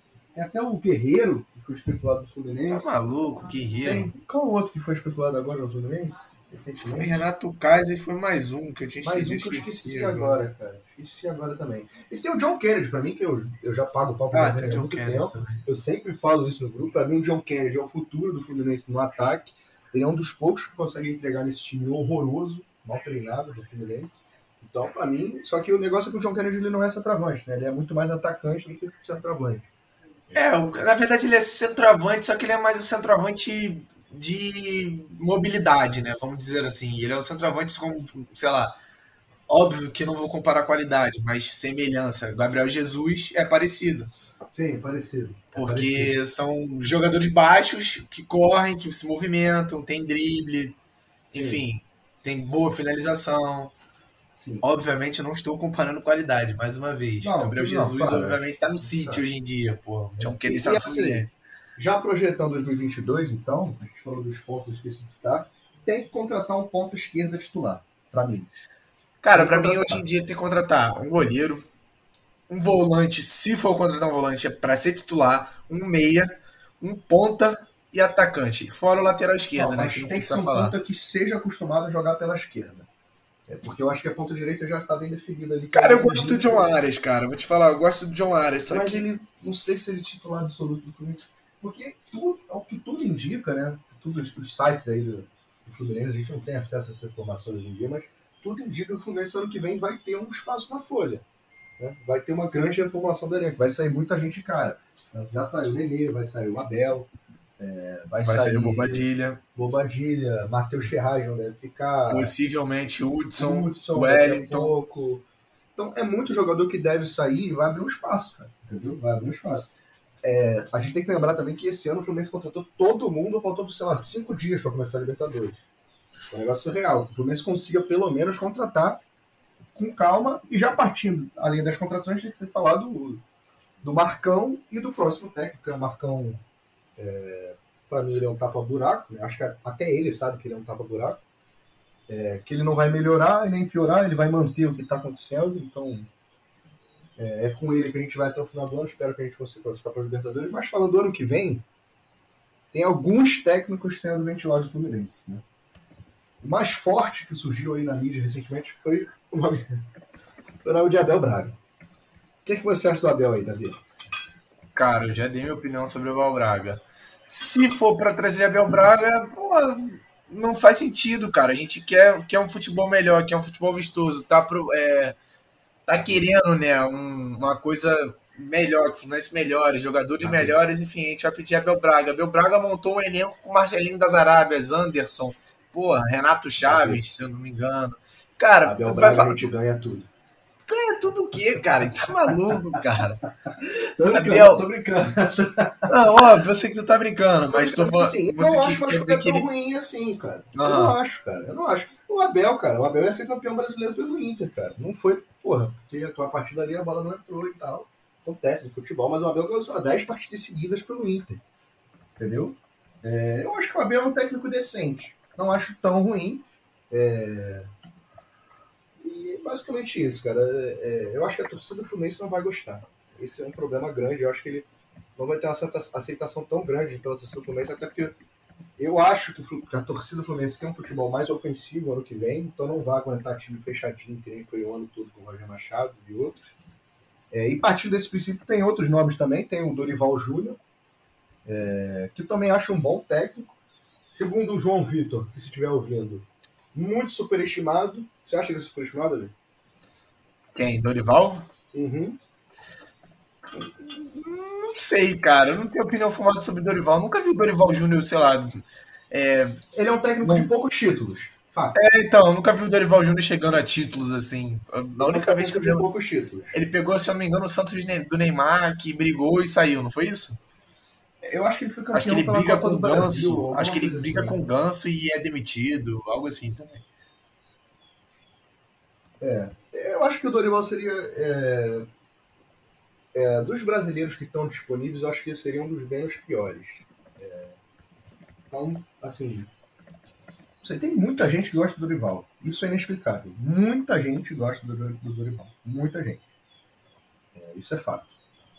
Tem até o Guerreiro, que foi especulado do Tá Fluminense. maluco, Guerreiro. Tem, qual o outro que foi especulado agora no Fluminense? Foi? Renato Kaiser foi mais um que eu tinha Mais um esquecido. que eu esqueci agora, cara. Esqueci agora também. Ele tem o John Kennedy, pra mim, que eu, eu já pago o pau pro Ah, tem o John Kennedy tempo. também. Eu sempre falo isso no grupo. Pra mim, o John Kennedy é o futuro do Fluminense no ataque. Ele é um dos poucos que consegue entregar nesse time horroroso, mal treinado do Fluminense. Então, pra mim, só que o negócio é que o John Kennedy ele não é centroavante, né? Ele é muito mais atacante do que centroavante. É, na verdade ele é centroavante, só que ele é mais um centroavante de mobilidade, né? Vamos dizer assim. Ele é um centroavante como, sei lá, óbvio que não vou comparar qualidade, mas semelhança. Gabriel Jesus é parecido. Sim, parecido. É Porque são jogadores baixos que correm, que se movimentam, tem drible, Sim. enfim, tem boa finalização. Sim. Obviamente eu não estou comparando qualidade, mais uma vez. Não, Gabriel Jesus, para. obviamente, está no City hoje em dia, pô. John Kelly E- está assim. Já projetando 2022, então, a gente falou dos pontos que se destacar, tem que contratar um ponto esquerda titular, pra mim. Cara, que mim hoje em dia tem que contratar um goleiro, um volante, se for contratar um volante, é pra ser titular, um meia, um ponta e atacante. Fora o lateral esquerdo, Não, né? Que tem que ser um falar. ponta que seja acostumado a jogar pela esquerda. É, porque eu acho que a ponta direita já está bem definida ali. Cara, eu gosto do John Arias, cara. Vou te falar, eu gosto do John Arias. Mas que ele, não sei se ele é titular absoluto do Fluminense. Porque tudo, ao que tudo indica, né? Todos os sites aí do, do Fluminense, a gente não tem acesso a essas informações hoje em dia, mas tudo indica que o Fluminense ano que vem vai ter um espaço na folha. né? Vai ter uma grande reformação do elenco. Vai sair muita gente cara. Já saiu o Nenê, vai sair o Abel, é, vai, vai sair sair o Bobadilha, Bobadilha, Matheus Ferraz não deve ficar. possivelmente Hudson, Hudson, a Wellington. Então é muito jogador que deve sair e vai abrir um espaço, cara. Entendeu? Vai abrir um espaço. É, a gente tem que lembrar também que esse ano o Fluminense contratou todo mundo, faltou, sei lá, cinco dias para começar a Libertadores. É um negócio surreal. Que o Fluminense consiga pelo menos contratar com calma e já partindo, além das contratações, tem que falar do, do Marcão e do próximo técnico, que é o Marcão. É, para mim, ele é um tapa-buraco. né? Acho que até ele sabe que ele é um tapa-buraco. É, que ele não vai melhorar nem piorar, ele vai manter o que está acontecendo. Então, é, é com ele que a gente vai até o final do ano. Espero que a gente consiga classificar para Libertadores. Mas falando do ano que vem, tem alguns técnicos sendo ventilados do Fluminense. Né? O mais forte que surgiu aí na mídia recentemente foi o foi o de Abel Braga. O que, que você acha do Abel aí, Davi? Cara, eu já dei minha opinião sobre o Abel Braga. Se for pra trazer Abel Braga, pô, não faz sentido, cara. A gente quer, quer um futebol melhor, quer um futebol vistoso. Tá, pro, é, tá querendo, né, um- uma coisa melhor, que Fluminense melhores, jogadores Tá. melhores, enfim, a gente vai pedir Abel Braga. Abel Braga montou um elenco com Marcelinho das Arábias, Anderson, porra, Renato Chaves, se eu não me engano. Cara, Abel Braga a falar, gente ganha tudo. Ganha tudo o quê, cara? Tá maluco, cara. Tô Abel- tô brincando. Não, óbvio, eu sei que tu tá brincando, mas tô falando. Assim, eu não que acho que Abel que tão ele. ruim assim, cara. Eu Aham. não acho, cara. Eu não acho. O Abel, cara, o Abel ia ser campeão brasileiro pelo Inter, cara. Não foi, porra, porque a tua partida ali a bola não entrou e tal. Acontece no futebol, mas o Abel ganhou, sei lá, 10 partidas seguidas pelo Inter. Entendeu? É, eu acho que o Abel é um técnico decente. Não acho tão ruim. É, basicamente isso, cara. É, é, eu acho que a torcida do Fluminense não vai gostar. Esse é um problema grande. Eu acho que ele não vai ter uma aceita- aceitação tão grande pela torcida do Fluminense, até porque eu acho que a torcida do Fluminense tem um futebol mais ofensivo ano que vem, então não vai aguentar time fechadinho, que nem foi o ano todo com o Roger Machado e outros. É, e partindo desse princípio, tem outros nomes também. Tem o Dorival Júnior, é, que também acho um bom técnico. Segundo o João Vitor, que se estiver ouvindo, muito superestimado. Você acha que ele é superestimado, Ali? Quem? Dorival? Uhum. Não sei, cara. Eu não tenho opinião formada sobre Dorival. Nunca vi o Dorival Júnior, sei lá. É, Ele é um técnico de poucos títulos. Fato. é, então, eu nunca vi o Dorival Júnior chegando a títulos assim. A única vez que eu vi. de poucos títulos. Ele pegou, se eu não me engano, o Santos do Neymar, que brigou e saiu, não foi isso? Eu acho que ele foi campeão Acho que ele pela briga Copa com o do Brasil, Ganso. Acho que ele briga assim. com o Ganso e é demitido, algo assim também. É, eu acho que o Dorival seria. é, é, dos brasileiros que estão disponíveis, eu acho que ele seria um dos menos piores. É, então, assim. Você tem muita gente que gosta do Dorival. Isso é inexplicável. Muita gente gosta do, do Dorival. Muita gente. É, isso é fato.